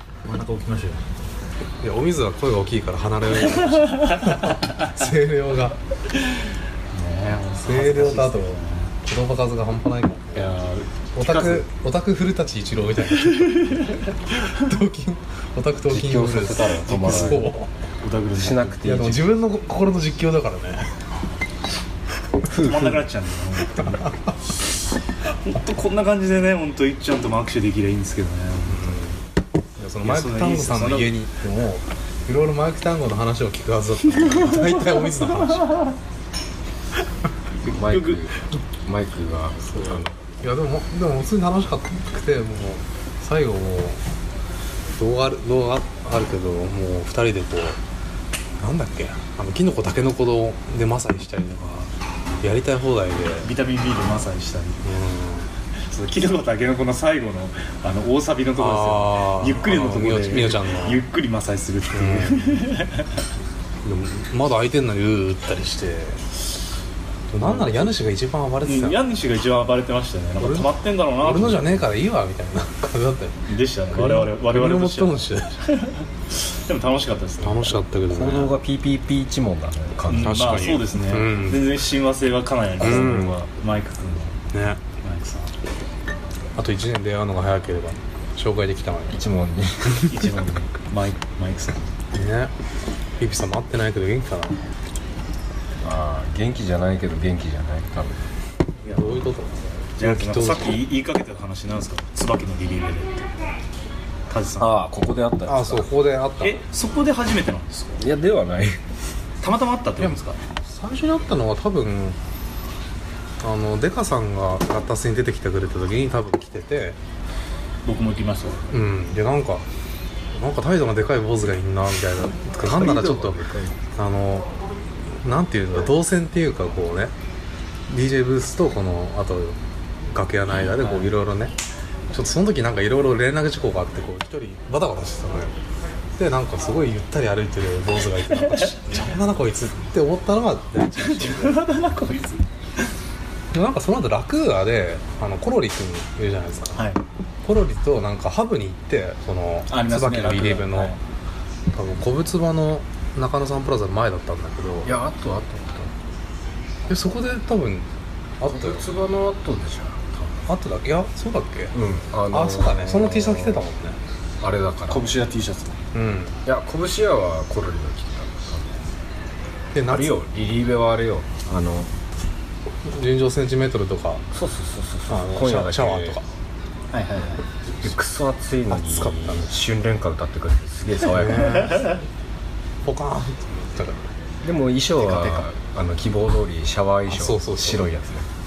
真ん中置きましょうよいやお水は声が大きいから離れられない 声量がね声量とあとい言葉数が半端ないからやオタクオタク古舘一郎み たいな同金オタク同金実況ブルーさスせたら止まらないそうオタクですしなくていいやいでも自分の心の実況だからね止まんなくなっちゃうんだよな本当こんな感じでね本当いっちゃんとも握手できりゃいいんですけどねいやそのマイク・タンゴさんの家に行ってもいろいろマイク・タンゴの話を聞くはずだったのに大体お水の話マイク結マイクがあのいやでもでも普通に楽しかったくてもう最後もう動画ある動画あるけどもう2人でこうなんだっけあのキノコタケノコ丼でマサイしたりとかやりたい放題でビタミン B でマサイしたりうんそのキノコタケノコの最後のあの大サビのところあーですよゆっくりのところあでのみよちゃんのゆっくりマサイするっていう、でも窓開いてんのにうー打ったりしてなんなら家主が一番暴れてたうんよ家主が一番暴れてましたよねなんか俺溜まってんだろうな俺のじゃねえからいいわみたいな感じだったよでしたね我々我々とし車持ってはてもんしでも楽しかったですね楽しかったけどね行動が PPP 一問だねう感んじまあ確かにそうですね、うん全然親和性はかなりありますね、うんこれはマイク君のねマイクさん あと1年出会うのが早ければ紹介できたのに一問に一番のマイクマイクさんねピピさんも会ってないけど元気かなああ元気じゃないけど元気じゃない多分どういうことじゃあきっさっき言い言いかけた話なんですか椿のリリーベでってカジさんああここであったあやあつそだうここで会ったのえそこで初めてなんですかいやではないたまたまあったってことですか最初に会ったのは多分あのデカさんがラッタスに出てきてくれた時に多分来てて僕も行きましたようんでなんかなんか態度がでかい坊主がいんなみたいなつかなんならちょっとあのなんていうんだ動線っていうかこうね DJ ブースとこのあと楽屋の間でこういろいろねちょっとその時なんかいろいろ連絡事項があってこう一人バタバタしてたのよでなんかすごいゆったり歩いてる坊主がいて なんかちっちゃい女の子いつって思ったのが第一印象こいつでなんかその後ラクーアであのコロリ君いるじゃないですかはいコロリとなんかハブに行ってそのありますね椿のイレブンの、はい多分古物場の中野サンプラザの前だったんだけどいやあとあとあえそこで多分あったとよつばの後でしょあっただっけいやそうだっけ、うんああそうだねその T シャツ着てたもんねあれだからい拳や T シャツうんや拳屋はコロリが来てたんだであれ夏よリリーベはあれよあの純情センチメートルとかそうそうそうそうあの今シ夜ャだけシャワーとかはいはいはいクソ暑いのに暑かったね春蓮歌歌ってくれてすげえ爽やか ポカーンってなったかでも衣装テカはあの希望通りシャワー衣装あそうそうそう白いやつね